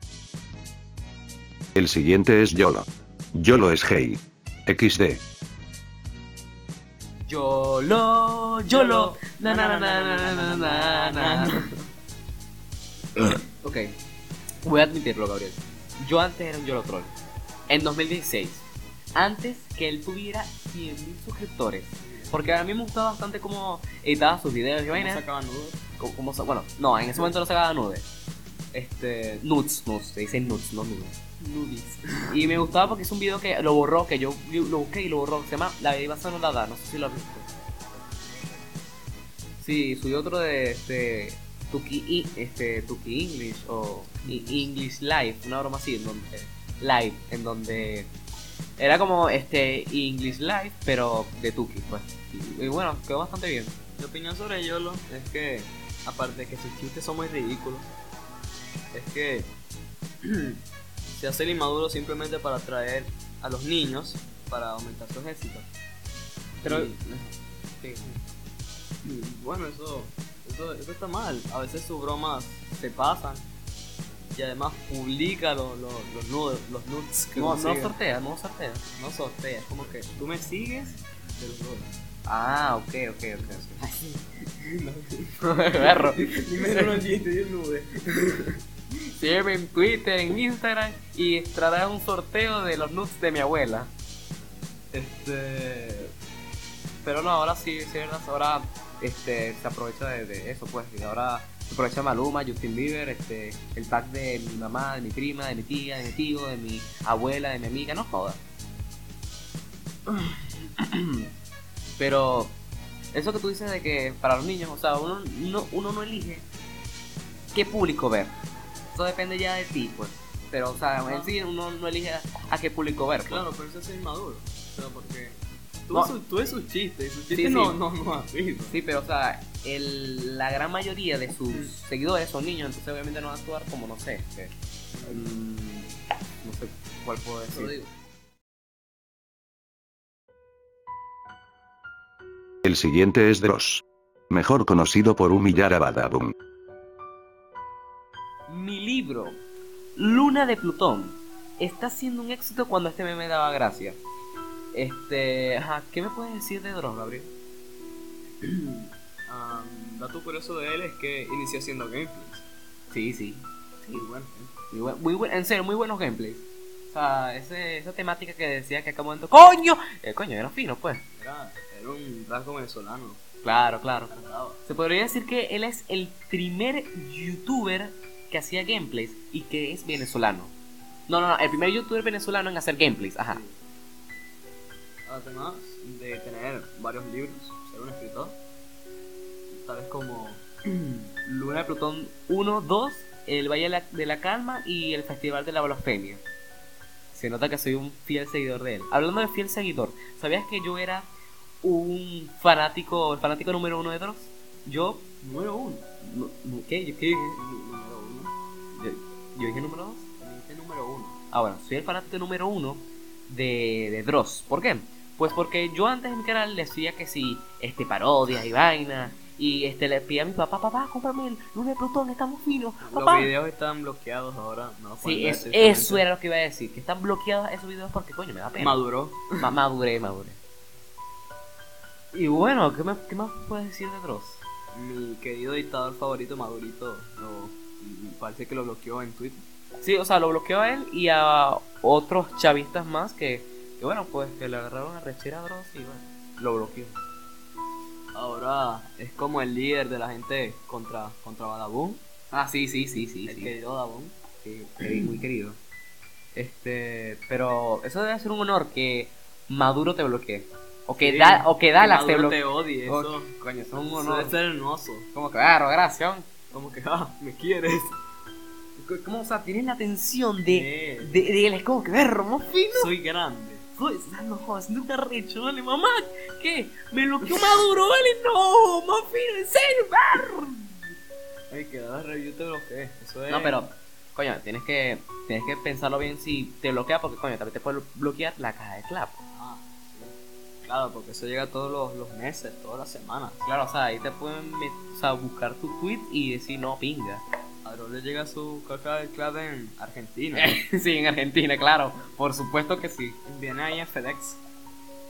El siguiente es Yolo. Yolo es gay. XD. Yolo, yolo, na na na na na na na na na. Ok, voy a admitirlo, Gabriel. Yo antes era un yolo troll. En 2016, antes que él tuviera 100.000 suscriptores, porque a mí me gustaba bastante cómo editaba sus videos y ¿Cómo vainas. sacaban nudos? Cómo- cómo sa- Bueno, no, en ese momento lo sacaba nude. Este, nudes, nudes, se dice nudes, no nudes. Nudis. Y me gustaba porque es un video que lo borró, que yo vi- lo busqué y lo borró. Se llama La Beba Sonolada, no sé si lo has visto. Sí, subió otro de este. Tuki, I- este, Tuki English o I- English Live, una broma así, en donde, live, en donde era como este English Live, pero de Tuki, pues. Y, y bueno, quedó bastante bien. Mi opinión sobre Yolo es que, aparte de que sus chistes son muy ridículos, es que se hace el inmaduro simplemente para atraer a los niños para aumentar sus éxitos. Pero- Y- sí, sí. Y bueno, eso, eso, eso está mal. A veces sus bromas se pasan y además publica los, los, los, nudes, los nudes que No, no consigue. sortea, no sortea. no sortea, es como que tú me sigues, te los doy. Ah, ok, ok, ok. ok. Perro. Sígueme en Twitter, en Instagram y estará un sorteo de los nudes de mi abuela. Este. Pero no, ahora sí, sí, verdad, ahora este, se aprovecha de, de eso, pues. y ahora se aprovecha Maluma, Justin Bieber, este, el pack de mi mamá, de mi prima, de mi tía, de mi tío, de mi abuela, de mi amiga, no jodas. Pero eso que tú dices de que para los niños, o sea, uno no, uno no elige qué público ver. Eso depende ya de ti, pues. Pero, o sea, en sí uno no elige a qué público ver. pues. Claro, pero eso es inmaduro. Pero porque. Tú, No. ves su- tú ves sus chistes y sus Sí, chistes sí. no, no, no así. ¿no? Sí, pero, o sea, el- la gran mayoría de sus seguidores son niños, entonces obviamente no van a actuar como, no sé, este, mm, no sé cuál puedo Eso decir. digo. El siguiente es Dross. Mejor conocido por humillar a Badabun. Mi libro, Luna de Plutón, está siendo un éxito cuando este meme daba gracia. Este, ajá, ¿qué me puedes decir de Dross, Gabriel? Ah, dato curioso de él es que inició haciendo gameplays. Sí, sí. Y bueno, Muy buen, muy buen- en serio, muy buenos gameplays. O sea, ese- esa temática que decía que acá momento. ¡Coño! Eh, coño, era fino, pues. era, era un rasgo venezolano. Claro, claro. cantado. Se podría decir que él es el primer youtuber que hacía gameplays y que es venezolano. No, no, no, el primer youtuber venezolano en hacer gameplays, ajá. Sí. Además de tener varios libros, ser un escritor, tal vez como Luna de Plutón 1, 2, el Valle de la, de la Calma y el Festival de la Blasfemia. Se nota que soy un fiel seguidor de él. Hablando de fiel seguidor, ¿sabías que yo era un fanático, el fanático número uno de Dross? Yo, número uno. no- no, ¿qué? ¿Yo, qué? Nú- Número uno. Yo, yo dije número dos. Dijiste número uno. Ah, bueno, soy el fanático número uno de, de Dross. ¿Por qué? Pues porque yo antes en mi canal le decía que si este parodias y vainas. Y este le pedía a mi papá, papá, cómprame el lunes de Plutón, estamos finos, papá. Los videos están bloqueados ahora. No los pueden Sí, ver, es- simplemente. eso era lo que iba a decir, que están bloqueados esos videos porque coño me da pena. Maduró. Ma- maduré, maduré. Y bueno, ¿qué, me- qué más puedes decir de Dross? Mi querido dictador favorito, Madurito, lo, mm, parece que lo bloqueó en Twitter. Sí, o sea, lo bloqueó a él y a otros chavistas más que, que bueno, pues que le agarraron a rechera a Dross y bueno, lo bloqueó. Ahora es como el líder de la gente contra, contra Badabun, Ah, sí, sí, sí, sí. el sí. querido Badabun. Sí, sí, muy querido. Este, pero eso debe ser un honor que Maduro te bloquee. O que, Sí, da, o que Dallas te Maduro bloquee. te odie, eso. Coño, eso es un Eso honor. debe ser hermoso. Como que, ah, claro, gracias. Como que, ah, me quieres. ¿Cómo, o sea, tienes la atención Eh, de, de él? Es como que, verro, más fino. Soy grande. Soy, ah, no, jodas, siento un arrecho, vale, mamá. ¿Qué? Me bloqueó Maduro, vale, no, más fino, en serio, verro. Ay, que Dallas review te bloquee. Eso es. No, pero, coño, tienes que, tienes que pensarlo bien si te bloquea, porque, coño, también te puede bloquear la caja de clap. Ah, sí. Claro, porque eso llega todos los, los meses, todas las semanas. Claro, o sea, ahí te pueden met- o sea, buscar tu tweet y decir no, pinga. A Dross le llega su caca de clave en Argentina. sí, en Argentina, claro, por supuesto que sí. Viene ahí en FedEx.